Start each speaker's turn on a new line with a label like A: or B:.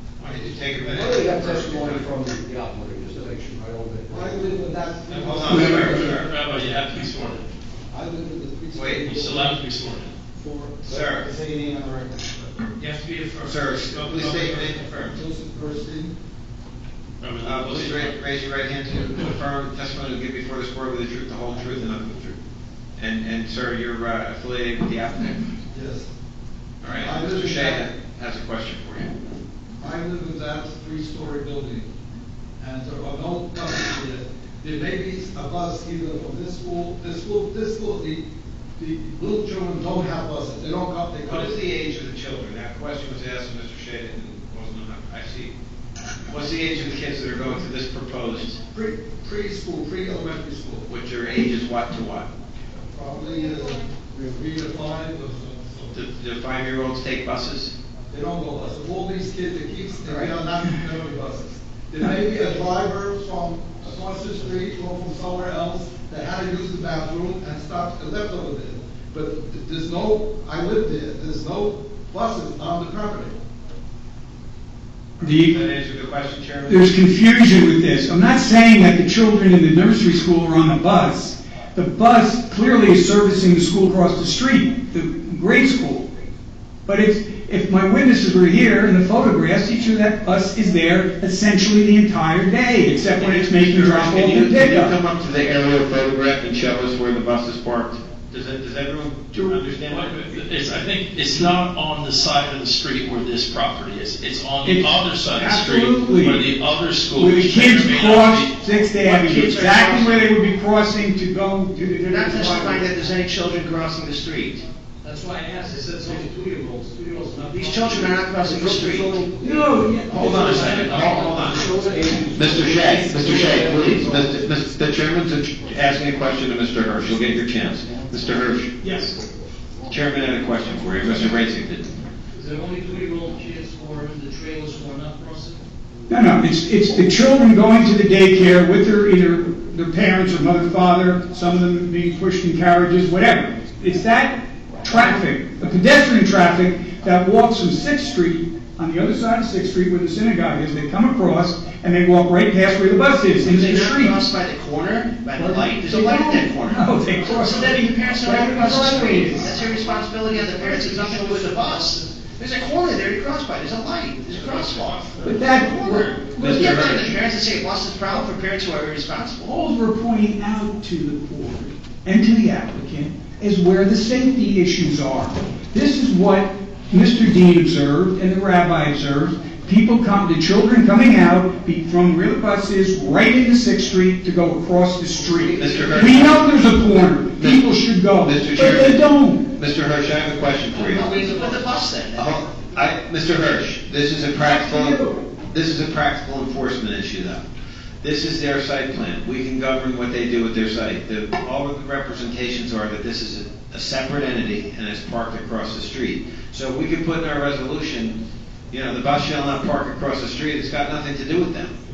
A: take a
B: I
A: minute.
B: really got testimony from the operator, just to make sure I don't.
C: I live with that.
A: Now, Hold on, wait, wait, wait.
D: Rabbi, you have to be sworn in.
C: I live with the three.
A: Wait,
D: You still have to be sworn in.
C: Four.
A: Sir.
C: Say your name on the record.
D: You have to be a first.
A: Sir, please state your name and firm.
C: Joseph Person,
A: Uh, please raise, raise your right hand to confirm the testimony you give before this board with the truth, the whole truth, and nothing but the truth. And, and sir, you're uh, affiliated with the applicant.
C: yes.
A: All right,
C: I live
A: Mr.
C: in-
A: Shea has a question for you.
C: I live in that three-story building, and there are no buses yet. There may be a bus either from this school, this school, this school, the, the little children don't have buses, they don't come, they come.
A: What is the age of the children? That question was asked of Mr. Shea and wasn't enough. I see. What's the age of the kids that are going to this proposed,
C: Pre, preschool, pre-elementary school,
A: which your age is what to what?
C: probably, uh, three to five, or so.
A: Do, do five-year-olds take buses?
C: They don't go buses. All these kids, the kids, they
A: Right.
C: are not going buses. There may be a driver from across the street or from somewhere else that had to use the bathroom and stopped and left over there. But th- there's no, I live there, there's no buses on the property.
A: Does that
E: The,
A: answer the question, Chairman?
E: there's confusion with this. I'm not saying that the children in the nursery school are on a bus. The bus clearly is servicing the school across the street, the grade school. But if, if my witnesses were here in the photographs, each of that bus is there essentially the entire day, except when it's making drop off
A: Can you-
E: and
A: Can you come
E: pickup.
A: up to the aerial photograph and show us where the bus is parked? Does it, does everyone understand?
D: What-
A: that?
D: It's, I think, it's not on the side of the street where this property is, it's on the
E: It's-
D: other side of the street
E: absolutely.
D: where the other school.
E: Where the
D: which may or
E: kids
D: may not be-
E: cross Sixth
D: Where
E: Avenue,
D: kids are
E: exactly
D: crossing.
E: where they would be crossing to go to the.
F: You're not testifying that there's any children crossing the street.
G: That's why I asked, it says only two-year-olds, two-year-olds not.
F: These children are not crossing the street.
E: No, yeah.
A: Hold on a second, hold hold on. Mr. Shea, Mr. Shea, please, Mr. Mr. the chairman's asking a question to Mr. Hirsch, you'll get your chance. Mr. Hirsch,
E: Yes.
A: chairman had a question for you, Mr. Racing did.
G: Is there only two-year-old kids for the trailers who are not crossing?
E: No, no, it's, it's the children going to the daycare with their, either their parents or mother, father, some of them being pushed in carriages, whatever. It's that traffic, the pedestrian traffic that walks from Sixth Street, on the other side of Sixth Street where the synagogue is, they come across and they walk right past where the bus is, in
F: They're
E: the
F: not
E: street.
F: crossed by the corner, by the light, there's a
E: They
F: light at that
E: don't.
F: corner.
E: No, they cross.
F: So then your parents are
E: right
F: not across the street.
E: corner.
F: That's your responsibility as the parents, it's nothing to do with the bus. There's a corner there to cross by, there's a light, there's a crosswalk.
E: But that-
F: Corner.
A: Mr.
F: Yeah, but
A: Hirsch.
F: the parents that say bus is a problem for parents who are irresponsible.
E: All we're pointing out to the board and to the applicant is where the safety issues are. This is what Mr. Dean observed and the rabbi observed. People come, the children coming out be- from real buses right into Sixth Street to go across the street.
A: Mr. Hurd.
E: We know there's a corner, people should go, but
A: Mr.
E: they
A: Chairman.
E: don't.
A: Mr. Hirsch, I have a question for you.
F: No, we can put the bus there. then.
A: Uh, I, Mr. Hirsch, this is a practical, this is a practical enforcement issue though. This is their site plan. We can govern what they do with their site. The, all of the representations are that this is a, a separate entity and it's parked across the street. So we can put in our resolution, you know, the bus shall not park across the street. It's got nothing to do with them.